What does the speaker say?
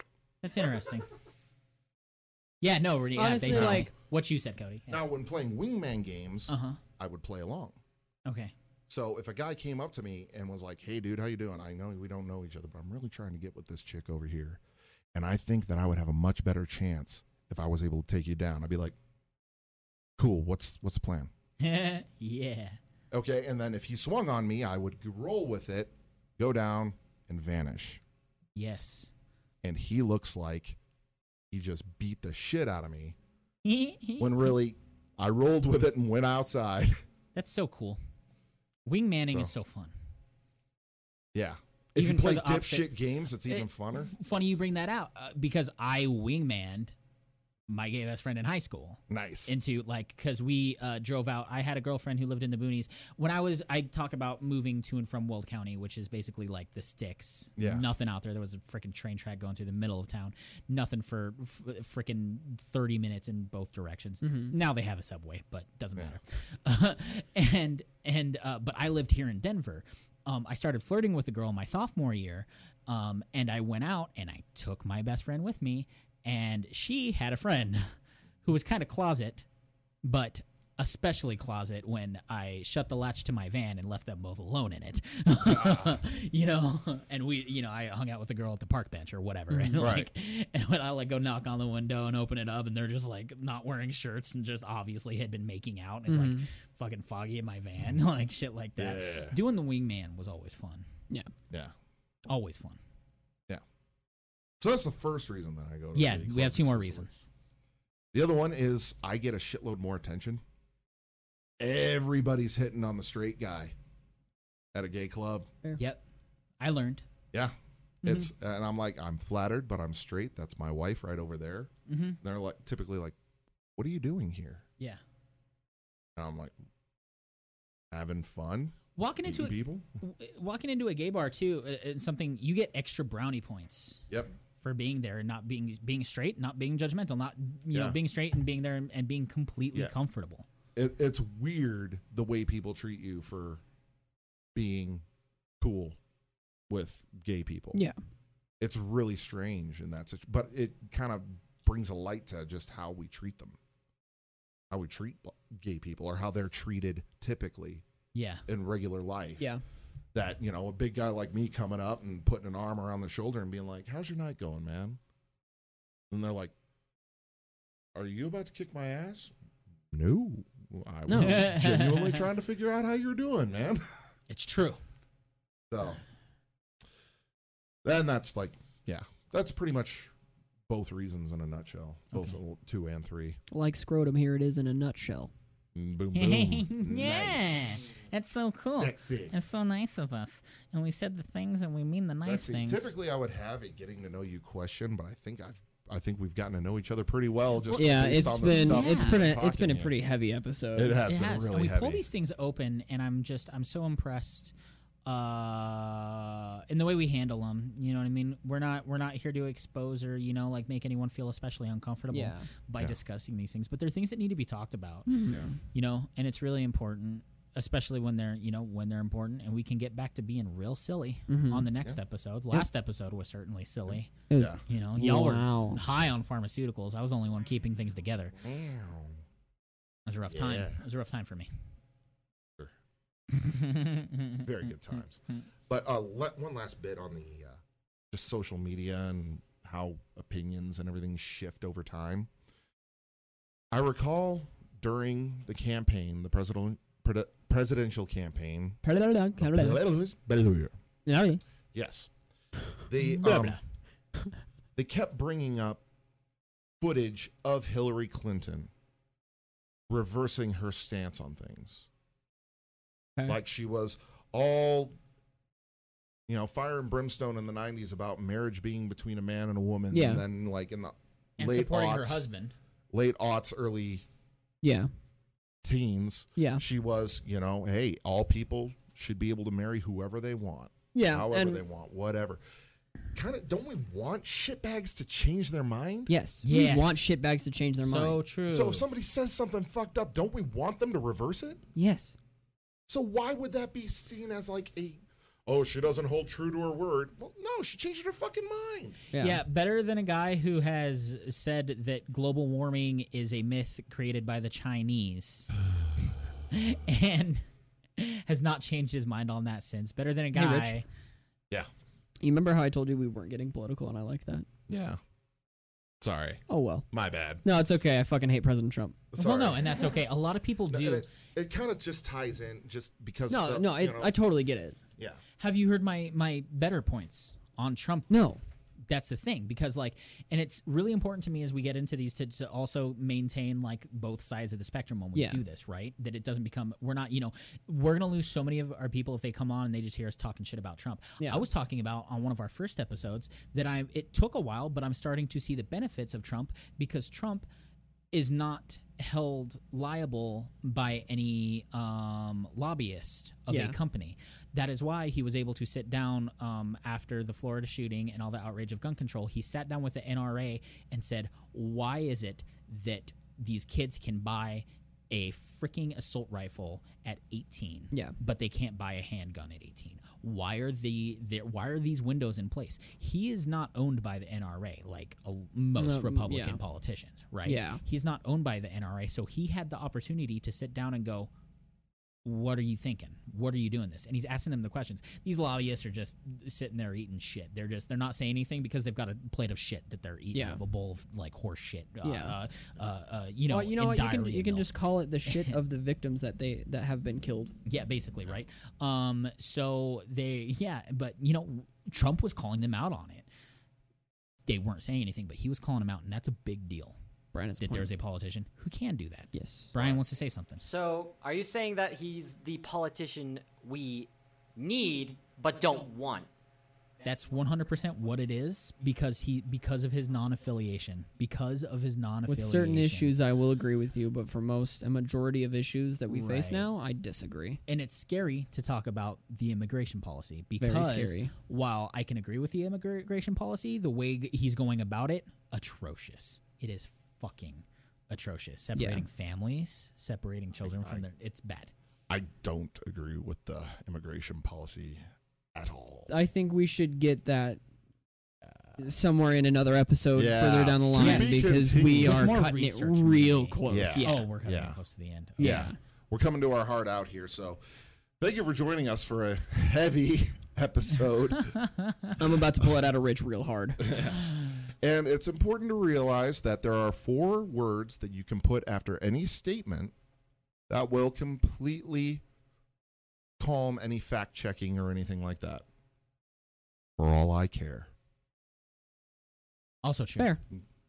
That's interesting. Yeah. No. Really, yeah, Honestly, basically. like- what you said, Cody. Now, when playing wingman games, Uh huh. I would play along. Okay. So if a guy came up to me and was like, "Hey, dude, how you doing? I know we don't know each other, but I'm really trying to get with this chick over here, and I think that I would have a much better chance if I was able to take you down." I'd be like, "Cool. What's what's the plan?" yeah. Okay, and then if he swung on me, I would g- roll with it, go down, and vanish. Yes. And he looks like he just beat the shit out of me when really I rolled with it and went outside. That's so cool. Wingmanning So- is so fun. yeah. If Even you for play the opposite- dipshit games, it's even It's funner. f- Funny you bring that out uh, because I wingmanned my gay best friend in high school Nice. into like because we uh, drove out. I had a girlfriend who lived in the boonies. When I was, I talk about moving to and from Weld County, which is basically like the sticks. Yeah. nothing out there. There was a freaking train track going through the middle of town. Nothing for f- freaking thirty minutes in both directions. Now they have a subway, but doesn't matter. and and uh, but I lived here in Denver. Um, I started flirting with a girl my sophomore year, um, and I went out and I took my best friend with me, and she had a friend who was kind of closet, but especially closet when I shut the latch to my van and left them both alone in it. you know, and we, you know, I hung out with the girl at the park bench or whatever, and Mm-hmm. Right. like, and when I like go knock on the window and open it up, and they're just like not wearing shirts and just obviously had been making out, and it's like fucking foggy in my van, like shit like that. Mm-hmm. Yeah. Doing the wingman was always fun, yeah. always fun. So that's the first reason that I go. To yeah, the we club have two more exclusively. reasons. The other one is I get a shitload more attention. Everybody's hitting on the straight guy at a gay club. Yep. I learned. Yeah. It's and I'm like, I'm flattered, but I'm straight. That's my wife right over there. Mm-hmm. They're like typically like, What are you doing here? Yeah. And I'm like, having fun. Walking into Meeting a, people. w- walking into a gay bar too, uh, and something you get extra brownie points Yep. for being there and not being being straight, not being judgmental, not you Yeah. know being straight and being there and, and being completely Yeah. comfortable. It, it's weird the way people treat you for being cool with gay people. Yeah. It's really strange in that situation, but it kind of brings a light to just how we treat them, how we treat bl- gay people, or how they're treated typically Yeah. in regular life. Yeah. That you know, a big guy like me coming up and putting an arm around the shoulder and being like, "How's your night going, man?" And they're like, "Are you about to kick my ass?" No, I No. was genuinely trying to figure out how you're doing, man. It's true. So then that's like, yeah, that's pretty much both reasons in a nutshell, both Okay. two and three. Like scrotum, here it is in a nutshell. Boom, boom. yeah. Nice. That's so cool. Sexy. It's so nice of us. And we said the things and we mean the nice Sexy. things. Typically, I would have a getting to know you question, but I think I've I think we've gotten to know each other pretty well. Just yeah, based it's on been the stuff it's we've been been a, it's been a talking pretty heavy episode. about. It has it been has. and really we heavy. pull these things open, and I'm just I'm so impressed uh in the way we handle them you know what i mean we're not we're not here to expose or you know like make anyone feel especially uncomfortable Yeah. Mm-hmm. by Yeah. discussing these things but they're things that need to be talked about yeah. you know and it's really important especially when they're you know when they're important and we can get back to being real silly Mm-hmm. on the next episode last episode was certainly silly It was- Yeah. you know y'all Wow. were high on pharmaceuticals i was the only one keeping things together it was a rough time Yeah. it was a rough time for me Sure. Very good times. But uh, let, one last bit on the uh, just social media and how opinions and everything shift over time. I recall during the campaign, the presidential presidential campaign. Yes. They Blah, um, blah. they kept bringing up footage of Hillary Clinton reversing her stance on things. Uh-huh. Okay. Like she was all you know, fire and brimstone in the 90s about marriage being between a man and a woman Yeah. and then like in the and late supporting her aughts- husband late aughts early Yeah. teens Yeah. she was, you know, hey, all people should be able to marry whoever they want. Yeah. however and- they want, whatever. Kind of, don't we want shitbags to change their mind? Yes. Yes. We want shitbags to change their so mind. true So if somebody says something fucked up, don't we want them to reverse it? Yes. So why would that be seen as like a, oh, she doesn't hold true to her word? Well, no, she changed her fucking mind. yeah. Yeah. better than a guy who has said that global warming is a myth created by the Chinese and has not changed his mind on that since. Better than a Hey, guy. Rich. Yeah. You remember how I told you we weren't getting political, and I like that. Yeah. Sorry. Oh well. My bad. No, it's okay. I fucking hate President Trump. Sorry. Well, no, and that's okay. A lot of people No, and do. It, it kind of just ties in just because. No, the- no, you I, know, I totally get it. yeah. Have you heard my my better points on Trump? No. that's the thing because like and it's really important to me as we get into these to, to also maintain like both sides of the spectrum when we Yeah. do this right that it doesn't become we're not you know we're gonna lose so many of our people if they come on and they just hear us talking shit about trump Yeah. i was talking about on one of our first episodes that i it took a while but i'm starting to see the benefits of trump because trump is not held liable by any um, lobbyist of Yeah. a company. That is why he was able to sit down um, after the Florida shooting and all the outrage of gun control. He sat down with the NRA and said, Why is it that these kids can buy a freaking assault rifle at 18? Yeah. but they can't buy a handgun at 18 why are the, the why are these windows in place he is not owned by the nra like a, most Um, republican yeah. politicians right Yeah. he's not owned by the nra so he had the opportunity to sit down and go what are you thinking what are you doing this and he's asking them the questions these lobbyists are just sitting there eating shit they're just they're not saying anything because they've got a plate of shit that they're eating Yeah. of a bowl of like horse shit uh, Yeah. uh, uh, uh, you know well, you know and what? You can diarrhea you can milk. just call it the shit of the victims that they that have been killed. Yeah, basically, right? Um, so they, yeah, but you know, Trump was calling them out on it. they weren't saying anything, but he was calling him out, and that's a big deal Brandon's that point. there's a politician who can do that. yes. Brian wants to say something. So, are you saying that he's the politician we need but don't want? That's 100% what it is because he because of his non-affiliation, because of his non-affiliation. With certain issues, I will agree with you, but for most, a majority of issues that we face Right. now, I disagree. and it's scary to talk about the immigration policy Very because scary. while I can agree with the immigration policy, the way g- he's going about it, atrocious. It is fucking atrocious. Separating families, separating children from their it's bad. I don't agree with the immigration policy at all. Uh, I think we should get that somewhere in another episode Yeah. further down the To line be because we continued. are With more cutting it research, real maybe. close. Yeah. Yeah. Oh, we're kind Yeah. of close to the end. Okay. yeah. Yeah. We're coming to our heart out here. So thank you for joining us for a heavy episode. I'm about to pull it out of Rich real hard. and it's important to realize that there are four words that you can put after any statement that will completely calm any fact checking or anything like that. For all I care. Also true. Fair.